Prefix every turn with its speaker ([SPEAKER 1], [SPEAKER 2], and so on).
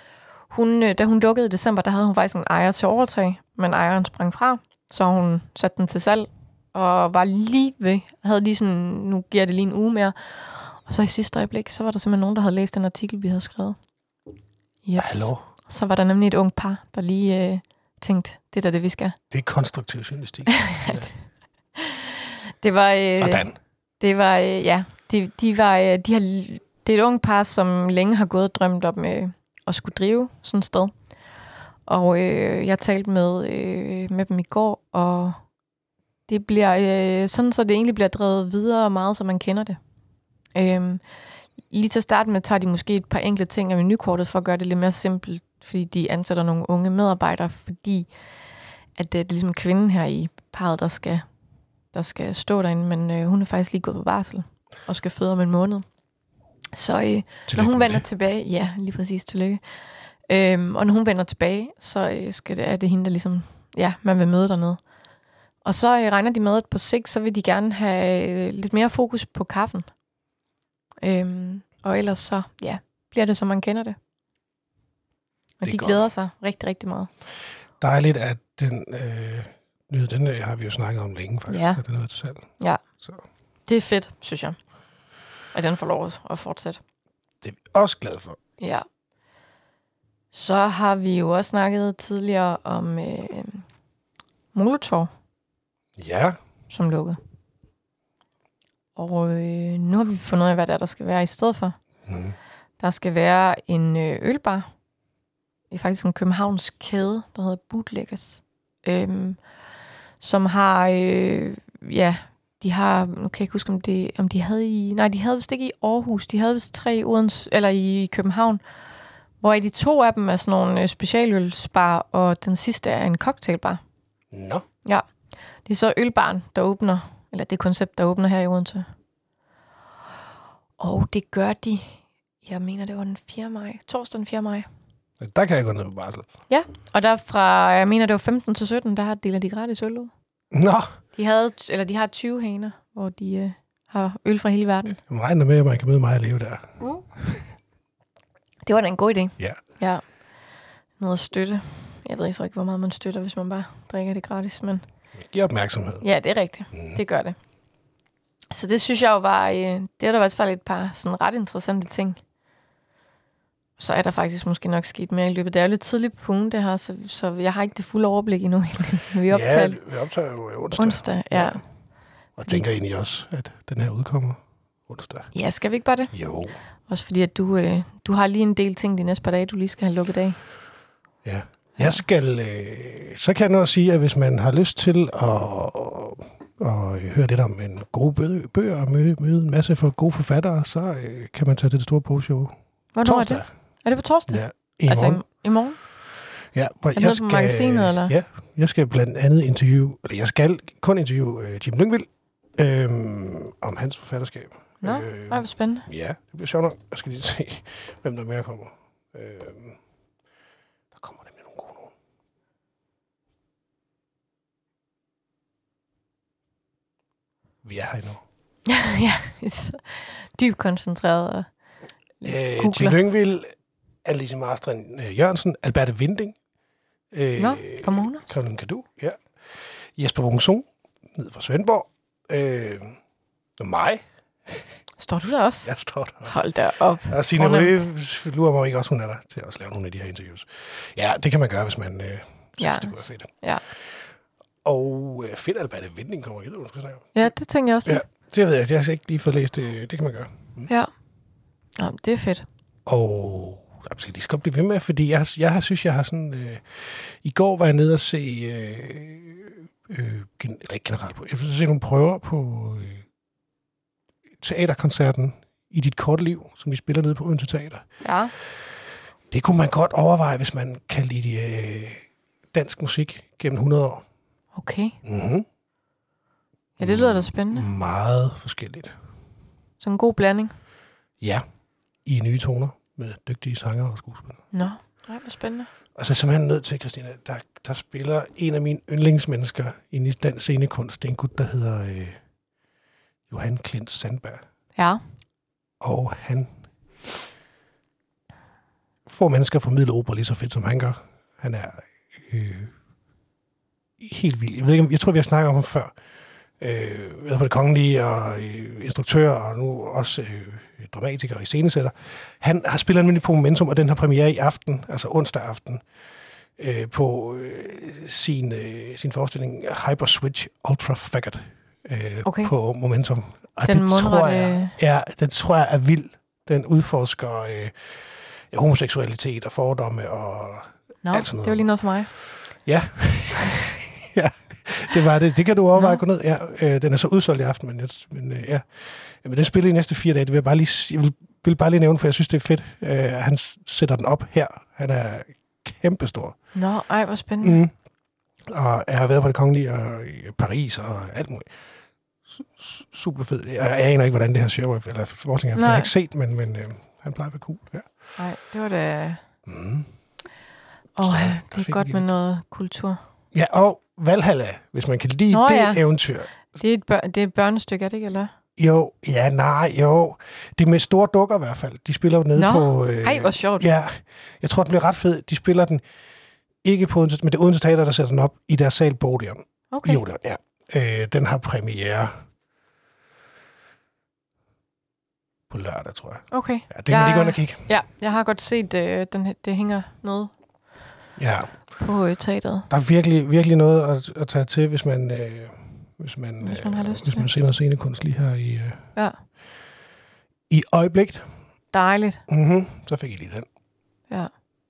[SPEAKER 1] Hun, øh, da hun lukkede i december, der havde hun faktisk en ejer til overtag, men ejeren sprang fra. Så hun satte den til salg og var lige ved, havde lige sådan, nu giver det lige en uge mere. Og så i sidste øjeblik, så var der simpelthen nogen, der havde læst den artikel, vi havde skrevet. Yes.
[SPEAKER 2] Hallo.
[SPEAKER 1] Så var der nemlig et ungt par, der lige øh, tænkte, det er da det, vi skal.
[SPEAKER 2] Det er konstruktiv journalistik.
[SPEAKER 1] det var... Øh,
[SPEAKER 2] Sådan.
[SPEAKER 1] Det var, øh, ja, de, de var, øh, de har, det er et ung par, som længe har gået og drømt om øh, at skulle drive sådan et sted. Og øh, jeg talte med, øh, med dem i går, og det bliver øh, sådan, så det egentlig bliver drevet videre meget, som man kender det. Øhm, lige til at starte med tager de måske et par enkle ting af menukortet for at gøre det lidt mere simpelt, fordi de ansætter nogle unge medarbejdere, fordi at det er ligesom kvinden her i parret, der skal der skal stå derinde, men øh, hun er faktisk lige gået på barsel og skal føde om en måned. Så øh, når
[SPEAKER 2] Tillykke
[SPEAKER 1] hun
[SPEAKER 2] med
[SPEAKER 1] vender
[SPEAKER 2] det.
[SPEAKER 1] tilbage, ja, lige præcis, tillykke. Øhm, og når hun vender tilbage, så øh, skal det, er det hende, der ligesom, ja, man vil møde dernede. Og så øh, regner de med, at på sigt, så vil de gerne have øh, lidt mere fokus på kaffen. Øhm, og ellers så, ja, bliver det, som man kender det. Og
[SPEAKER 2] Det er
[SPEAKER 1] de
[SPEAKER 2] godt.
[SPEAKER 1] glæder sig rigtig, rigtig meget.
[SPEAKER 2] Dejligt, at den øh, nyhed, den øh, har vi jo snakket om længe, faktisk.
[SPEAKER 1] Ja.
[SPEAKER 2] At den er til salg.
[SPEAKER 1] Det er fedt, synes jeg, at den får lov at fortsætte.
[SPEAKER 2] Det er vi også glade for.
[SPEAKER 1] Ja. Så har vi jo også snakket tidligere om øh, Molotov,
[SPEAKER 2] Ja.
[SPEAKER 1] som lukkede. Og øh, nu har vi fundet ud af, hvad der, der skal være i stedet for.
[SPEAKER 2] Mm.
[SPEAKER 1] Der skal være en øh, ølbar. Det er faktisk en københavnsk kæde, der hedder Bootleggers. Øhm, som har, øh, ja, de har, nu kan jeg ikke huske, om, det, om de havde i, nej, de havde vist ikke i Aarhus, de havde vist tre i Odens, eller i København, hvor de to af dem er sådan nogle øh, specialølsbar, og den sidste er en cocktailbar.
[SPEAKER 2] Nå.
[SPEAKER 1] Det er så ølbaren, der åbner, eller det koncept, der åbner her i Odense. Og det gør de, jeg mener, det var den 4. maj, torsdag den 4. maj.
[SPEAKER 2] Der kan jeg gå ned på barsel.
[SPEAKER 1] Og der fra, jeg mener, det var 15 til 17, der har- deler de gratis øl ud.
[SPEAKER 2] Nå.
[SPEAKER 1] De, havde, eller de har 20 haner, hvor de øh, har øl fra hele verden.
[SPEAKER 2] Jeg regner med, at man kan møde mig og leve der.
[SPEAKER 1] Det var da en god idé.
[SPEAKER 2] Ja.
[SPEAKER 1] Ja. Noget at støtte. Jeg ved ikke så ikke, hvor meget man støtter, hvis man bare drikker det gratis, men
[SPEAKER 2] Giv opmærksomhed.
[SPEAKER 1] Ja, det er rigtigt.
[SPEAKER 2] Mm.
[SPEAKER 1] Mm. Det gør det. Så det synes jeg jo var, øh, det er der i hvert fald et par sådan ret interessante ting. Så er der faktisk måske nok sket mere i løbet. Det er jo lidt tidligt på ugen, det her, så, så jeg har ikke det fulde overblik endnu. vi optager ja,
[SPEAKER 2] Ja, vi optager jo øh, onsdag. onsdag.
[SPEAKER 1] onsdag. Ja.
[SPEAKER 2] Og tænker egentlig også, at den her udkommer onsdag.
[SPEAKER 1] ja, skal vi ikke bare det?
[SPEAKER 2] Jo.
[SPEAKER 1] Også fordi, at du, øh, du har lige en del ting de næste par dage, du lige skal have lukket af.
[SPEAKER 2] Ja. Jeg skal, øh, så kan jeg nå at sige, at hvis man har lyst til at, at høre lidt om en god bø- bøger og møde, møde en masse for gode forfattere, så øh, kan man tage til det store bogshow.
[SPEAKER 1] Hvornår er det? Er det på torsdag?
[SPEAKER 2] Ja, i
[SPEAKER 1] altså,
[SPEAKER 2] morgen.
[SPEAKER 1] i morgen?
[SPEAKER 2] Ja, hvor
[SPEAKER 1] nede på magasinet, eller?
[SPEAKER 2] Ja, jeg skal blandt andet interviewe, eller jeg skal kun interviewe øh, Jim Lyngvild øh, om hans forfatterskab.
[SPEAKER 1] Nå,
[SPEAKER 2] Øh,
[SPEAKER 1] nej, hvor spændende.
[SPEAKER 2] Ja, det bliver sjovt nok. Jeg skal lige se, hvem der mere kommer. Øh, der kommer nemlig nogle gode nogen. Vi er her endnu.
[SPEAKER 1] ja, så dybt koncentreret og
[SPEAKER 2] Øh, Tim
[SPEAKER 1] googler.
[SPEAKER 2] Lyngvild, Alice Marstrand øh, Jørgensen, Alberte Vinding. Øh,
[SPEAKER 1] Nå, kommer hun også?
[SPEAKER 2] Karoline Kadu, ja. Jesper Wungsung, ned fra Svendborg. Øh, og mig,
[SPEAKER 1] Står du der også?
[SPEAKER 2] jeg står der også.
[SPEAKER 1] Hold da op.
[SPEAKER 2] Og Signe
[SPEAKER 1] Fornemt.
[SPEAKER 2] Røe lurer mig ikke også, hun er der til at også lave nogle af de her interviews. Ja, det kan man gøre, hvis man øh, synes,
[SPEAKER 1] Ja.
[SPEAKER 2] det kunne være fedt.
[SPEAKER 1] Ja.
[SPEAKER 2] Og øh, fedt, Alberte Vinding kommer videre, hun skal snakke om.
[SPEAKER 1] Ja, det tænker jeg også.
[SPEAKER 2] Ja.
[SPEAKER 1] Ja.
[SPEAKER 2] Det ved jeg, jeg har ikke lige fået læst øh, det. Det kan man gøre.
[SPEAKER 1] ja. Nå, det er fedt.
[SPEAKER 2] Og jamen, skal de skal blive ved med, fordi jeg, jeg har synes, jeg har sådan... Øh, I går var jeg nede og se... Øh, øh, gen, eller ikke generelt på... Jeg har se nogle prøver på øh, teaterkoncerten i dit korte liv, som vi spiller nede på Odense Teater.
[SPEAKER 1] Ja.
[SPEAKER 2] Det kunne man godt overveje, hvis man kan lide øh, dansk musik gennem 100 år.
[SPEAKER 1] Okay.
[SPEAKER 2] Mm-hmm.
[SPEAKER 1] Ja, det lyder da spændende.
[SPEAKER 2] Meget forskelligt.
[SPEAKER 1] Så en god blanding.
[SPEAKER 2] Ja, i nye toner med dygtige sanger og skuespillere.
[SPEAKER 1] Nå, nej, hvor spændende.
[SPEAKER 2] Og så er jeg simpelthen nødt til, Christina, der, der spiller en af mine yndlingsmennesker inde i dansk scenekunst. Det er en gut, der hedder øh, Johan Klint Sandberg.
[SPEAKER 1] Ja.
[SPEAKER 2] Og han få mennesker formidler opera lige så fedt, som han gør. Han er øh, helt vild. Jeg, ved ikke, om- jeg tror, vi har snakket om ham før. Øh, været på det kongelige, og øh, instruktør, og nu også øh, dramatiker og iscenesætter. Han har spillet nemlig på Momentum, og den har premiere i aften, altså onsdag aften, øh, på øh, sin, øh, sin forestilling Hyperswitch Ultra Faggot øh,
[SPEAKER 1] Okay.
[SPEAKER 2] på Momentum. Og
[SPEAKER 1] Den
[SPEAKER 2] det tror
[SPEAKER 1] mundrette-
[SPEAKER 2] jeg, ja, den tror jeg er vild. Den udforsker øh, homoseksualitet og fordomme, og
[SPEAKER 1] Nå,
[SPEAKER 2] Alt sådan noget.
[SPEAKER 1] det var lige noget for mig.
[SPEAKER 2] ja, ja det var det. Det kan du overveje
[SPEAKER 1] Nå.
[SPEAKER 2] at gå ned. Ja, øh, den er så udsolgt i aften, men, jeg, men øh, ja. Men den spiller i de næste fire dage. Det vil jeg bare lige, s- jeg vil, vil bare lige nævne, for jeg synes, det er fedt. Øh, at han s- sætter den op her. Han er kæmpestor.
[SPEAKER 1] Nå, ej, hvor spændende.
[SPEAKER 2] Mm. Og jeg har været på det kongelige og i Paris og alt muligt. Su- su- Super fed. Jeg, jeg aner ikke, hvordan det her show er, eller forskning er. for Det har
[SPEAKER 1] Nej.
[SPEAKER 2] jeg ikke set, men, men øh, han plejer at være cool. Ja.
[SPEAKER 1] Nej, det var da...
[SPEAKER 2] Mm.
[SPEAKER 1] Åh,
[SPEAKER 2] Så
[SPEAKER 1] ja,
[SPEAKER 2] der
[SPEAKER 1] det
[SPEAKER 2] fik
[SPEAKER 1] er
[SPEAKER 2] vi
[SPEAKER 1] godt med
[SPEAKER 2] lidt.
[SPEAKER 1] noget kultur.
[SPEAKER 2] Ja, og Valhalla, hvis man kan lide
[SPEAKER 1] Nå,
[SPEAKER 2] Nå, det
[SPEAKER 1] ja.
[SPEAKER 2] ja. eventyr.
[SPEAKER 1] Det er, et bør- det er et børnestykke, er det ikke, eller?
[SPEAKER 2] Jo, ja, nej, jo. Det er med store dukker i hvert fald. De spiller jo nede
[SPEAKER 1] Nå,
[SPEAKER 2] på... Øh,
[SPEAKER 1] Ej, hvor sjovt.
[SPEAKER 2] Ja, jeg tror, den bliver ret fed. De spiller den ikke på Odense, men det er Odense Teater, der sætter den op i deres sal Bodium.
[SPEAKER 1] Okay.
[SPEAKER 2] Okay. Jo, det er, ja. Øh, den har premiere på lørdag, tror jeg.
[SPEAKER 1] Okay.
[SPEAKER 2] Ja, det kan man
[SPEAKER 1] Ja.
[SPEAKER 2] lige gå ind og kigge.
[SPEAKER 1] Ja, jeg har godt set, øh, den, hæ- det hænger nede
[SPEAKER 2] Ja,
[SPEAKER 1] på øh, teateret.
[SPEAKER 2] der er virkelig, virkelig noget at, at tage til, hvis man, øh, hvis man, øh,
[SPEAKER 1] Hvis man har lyst
[SPEAKER 2] hvis
[SPEAKER 1] til
[SPEAKER 2] man ser noget scenekunst lige her i, øh,
[SPEAKER 1] Ja,
[SPEAKER 2] i øjeblikket.
[SPEAKER 1] dejligt.
[SPEAKER 2] Mm-hmm. Så fik I lige den.
[SPEAKER 1] Ja.